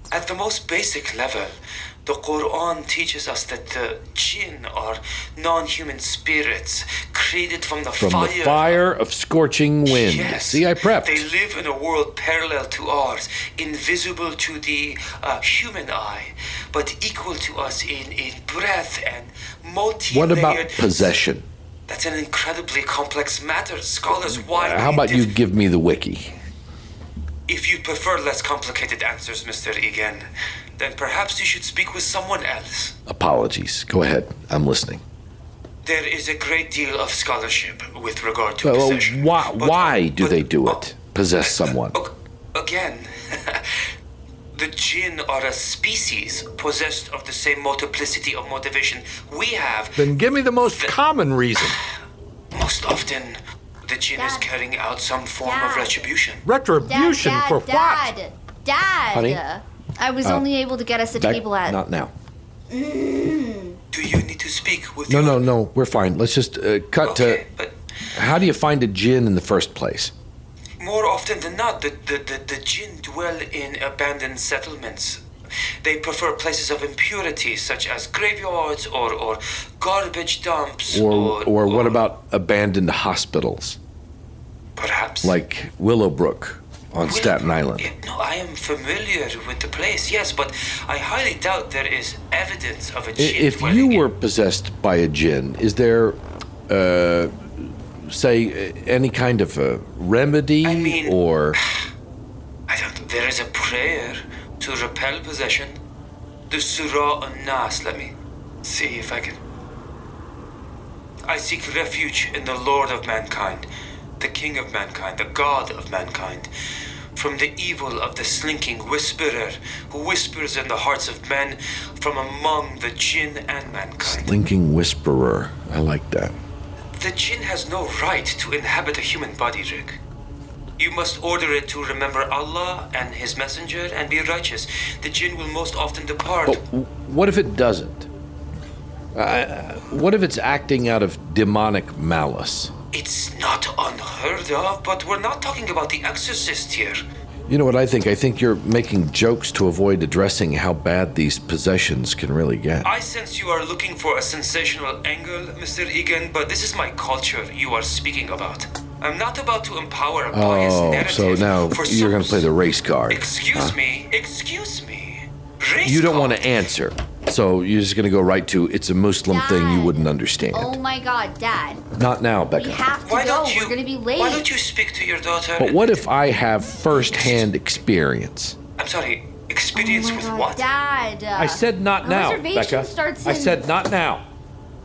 At the most basic level, the Quran teaches us that the jinn are non human spirits created from the From fire. the fire of scorching wind. Yes. See, I prepped. They live in a world parallel to ours, invisible to the uh, human eye, but equal to us in, in breadth and multi What about possession? That's an incredibly complex matter. Scholars widely. How about you give me the wiki? If you prefer less complicated answers, Mr. Egan, then perhaps you should speak with someone else. Apologies. Go ahead. I'm listening. There is a great deal of scholarship with regard to Well, possession. why, why do they do it? Possess someone. Again, the jinn are a species possessed of the same multiplicity of motivation we have. Then give me the most common reason. Most often, the jinn is carrying out some form of retribution. Retribution Dad, for Dad, Dad. Honey? I was Uh, only able to get us a Back- table at. Not now. Mm. No, no, no. We're fine. Let's just uh, cut to. How do you find a gin in the first place? More often than not, the, the, the, the jinn dwell in abandoned settlements. They prefer places of impurity, such as graveyards or, or garbage dumps Or, or what about abandoned hospitals? Perhaps. Like Willowbrook on Staten Island. No, I am familiar with the place, yes, but I highly doubt there is evidence of a I- jinn. If you were possessed by a jinn, is there, uh, say, uh, any kind of a remedy or. There is a prayer to repel possession. The Surah An-Nas, let me see if I can. I seek refuge in the Lord of mankind, the King of mankind, the God of mankind, from the evil of the slinking whisperer who whispers in the hearts of men from among the jinn and mankind. Linking whisperer. I like that. The jinn has no right to inhabit a human body, Rick. You must order it to remember Allah and His Messenger and be righteous. The jinn will most often depart. But w- what if it doesn't? Uh, what if it's acting out of demonic malice? It's not unheard of, but we're not talking about the exorcist here. You know what I think? I think you're making jokes to avoid addressing how bad these possessions can really get. I sense you are looking for a sensational angle, Mr. Egan, but this is my culture you are speaking about. I'm not about to empower a biased Oh, narrative. so now for you're going to play the race card. Excuse huh? me, excuse me. You don't want to answer. So you're just going to go right to it's a Muslim thing you wouldn't understand. Oh my god, Dad. Not now, We Becca. have to go. We're gonna be late. Oh Why don't you speak to your daughter? But what if I have first hand experience? I'm sorry, experience with what? Dad. I said not our now, reservation Becca. starts I in- said not now.